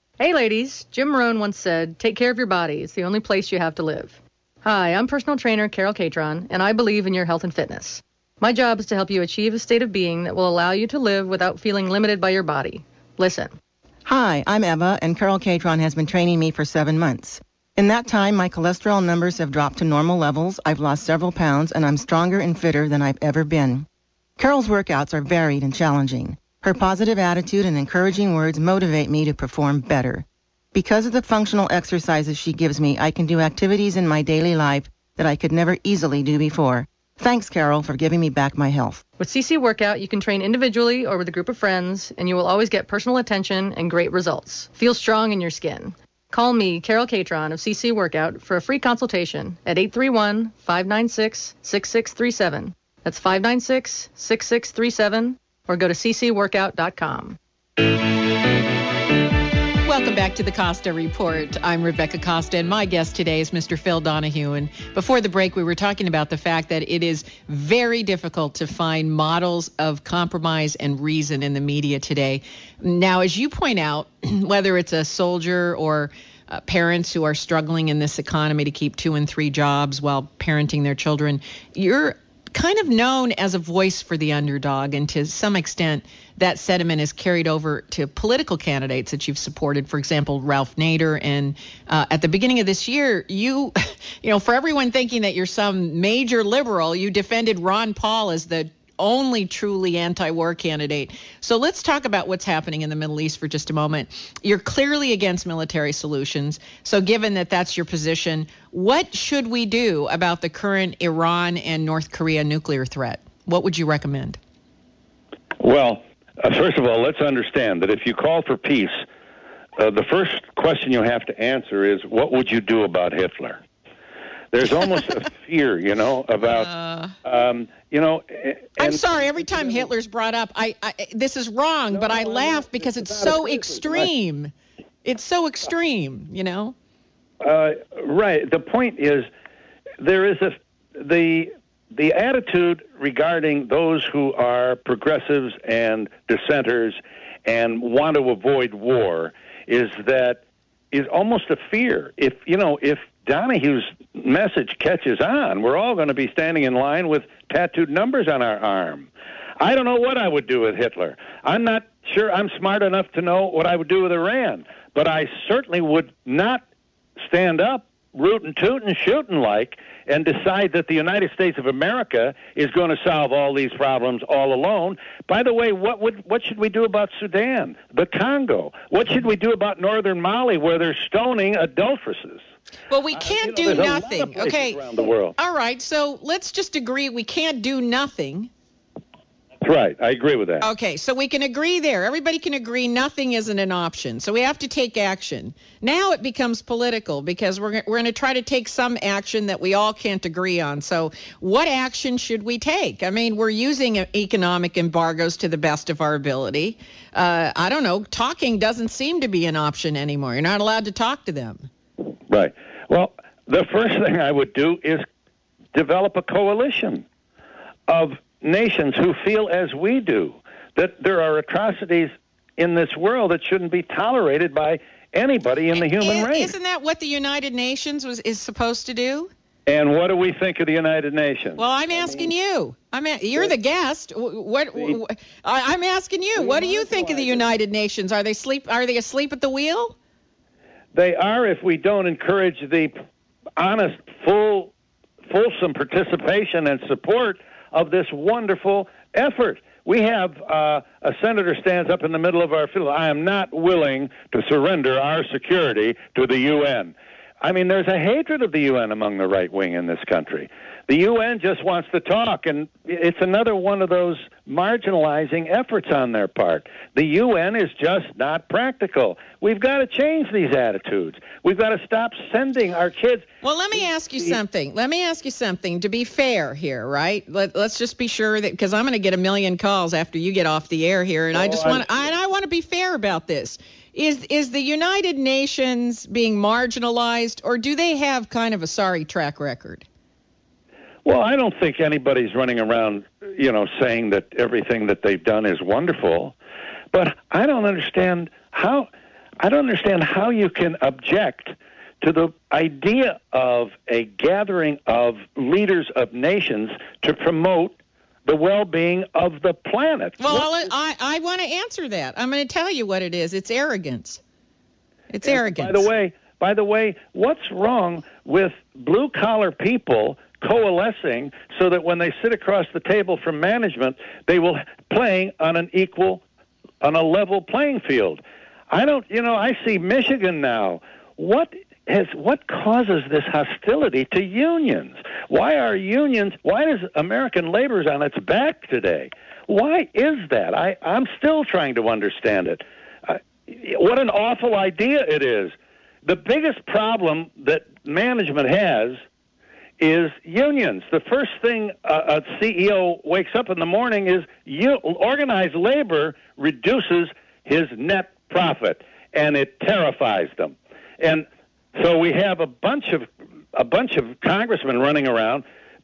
Hey ladies, Jim Rohn once said, take care of your body. It's the only place you have to live. Hi, I'm personal trainer Carol Catron, and I believe in your health and fitness. My job is to help you achieve a state of being that will allow you to live without feeling limited by your body. Listen. Hi, I'm Eva, and Carol Catron has been training me for seven months. In that time, my cholesterol numbers have dropped to normal levels, I've lost several pounds, and I'm stronger and fitter than I've ever been. Carol's workouts are varied and challenging. Her positive attitude and encouraging words motivate me to perform better. Because of the functional exercises she gives me, I can do activities in my daily life that I could never easily do before. Thanks, Carol, for giving me back my health. With CC Workout, you can train individually or with a group of friends, and you will always get personal attention and great results. Feel strong in your skin. Call me, Carol Catron of CC Workout, for a free consultation at 831 596 6637. That's 596 6637, or go to ccworkout.com. Welcome back to the Costa Report. I'm Rebecca Costa, and my guest today is Mr. Phil Donahue. And before the break, we were talking about the fact that it is very difficult to find models of compromise and reason in the media today. Now, as you point out, whether it's a soldier or uh, parents who are struggling in this economy to keep two and three jobs while parenting their children, you're kind of known as a voice for the underdog, and to some extent, that sentiment is carried over to political candidates that you've supported. For example, Ralph Nader, and uh, at the beginning of this year, you, you know, for everyone thinking that you're some major liberal, you defended Ron Paul as the only truly anti-war candidate. So let's talk about what's happening in the Middle East for just a moment. You're clearly against military solutions. So given that that's your position, what should we do about the current Iran and North Korea nuclear threat? What would you recommend? Well, uh, first of all, let's understand that if you call for peace, uh, the first question you have to answer is what would you do about Hitler? There's almost a fear, you know, about, uh, um, you know. I'm sorry. Every time Hitler's brought up, I, I this is wrong, no, but I laugh because it's, it's so extreme. Right. It's so extreme, you know. Uh, right. The point is, there is a the the attitude regarding those who are progressives and dissenters and want to avoid war is that is almost a fear. If you know, if Donahue's message catches on, we're all going to be standing in line with tattooed numbers on our arm. I don't know what I would do with Hitler. I'm not sure I'm smart enough to know what I would do with Iran, but I certainly would not stand up rootin' tootin' shooting like and decide that the United States of America is going to solve all these problems all alone. By the way, what would what should we do about Sudan, the Congo? What should we do about northern Mali where they're stoning adulteresses? Well, we can't uh, you know, do nothing. okay. Around the world. All right. So let's just agree we can't do nothing. That's right. I agree with that. Okay, so we can agree there. Everybody can agree nothing isn't an option. So we have to take action. Now it becomes political because we're we're going to try to take some action that we all can't agree on. So what action should we take? I mean, we're using economic embargoes to the best of our ability. Uh, I don't know. Talking doesn't seem to be an option anymore. You're not allowed to talk to them. Right. Well, the first thing I would do is develop a coalition of nations who feel as we do that there are atrocities in this world that shouldn't be tolerated by anybody in the human is, race. Isn't that what the United Nations was is supposed to do? And what do we think of the United Nations? Well, I'm asking you. I'm a, you're the guest. What, what I'm asking you. What do you think of the United Nations? Are they sleep? Are they asleep at the wheel? They are if we don't encourage the honest, full, fulsome participation and support of this wonderful effort. We have uh, a senator stands up in the middle of our field. I am not willing to surrender our security to the UN. I mean, there's a hatred of the UN among the right wing in this country. The UN just wants to talk, and it's another one of those marginalizing efforts on their part. The UN is just not practical. We've got to change these attitudes. We've got to stop sending our kids. Well, let me ask you something. Let me ask you something to be fair here, right? Let, us just be sure that because I'm going to get a million calls after you get off the air here, and oh, I just want I, and I want to be fair about this. Is is the United Nations being marginalized, or do they have kind of a sorry track record? Well, I don't think anybody's running around, you know, saying that everything that they've done is wonderful. But I don't understand how I don't understand how you can object to the idea of a gathering of leaders of nations to promote the well-being of the planet. Well, what, I I want to answer that. I'm going to tell you what it is. It's arrogance. It's arrogance. By the way, by the way, what's wrong with blue collar people coalescing so that when they sit across the table from management, they will playing on an equal, on a level playing field. I don't, you know, I see Michigan now. What has what causes this hostility to unions? Why are unions? Why does American labor on its back today? Why is that? I I'm still trying to understand it. Uh, what an awful idea it is. The biggest problem that management has is unions. The first thing a, a CEO wakes up in the morning is you, organized labor reduces his net profit, and it terrifies them. And so we have a bunch of a bunch of congressmen running around,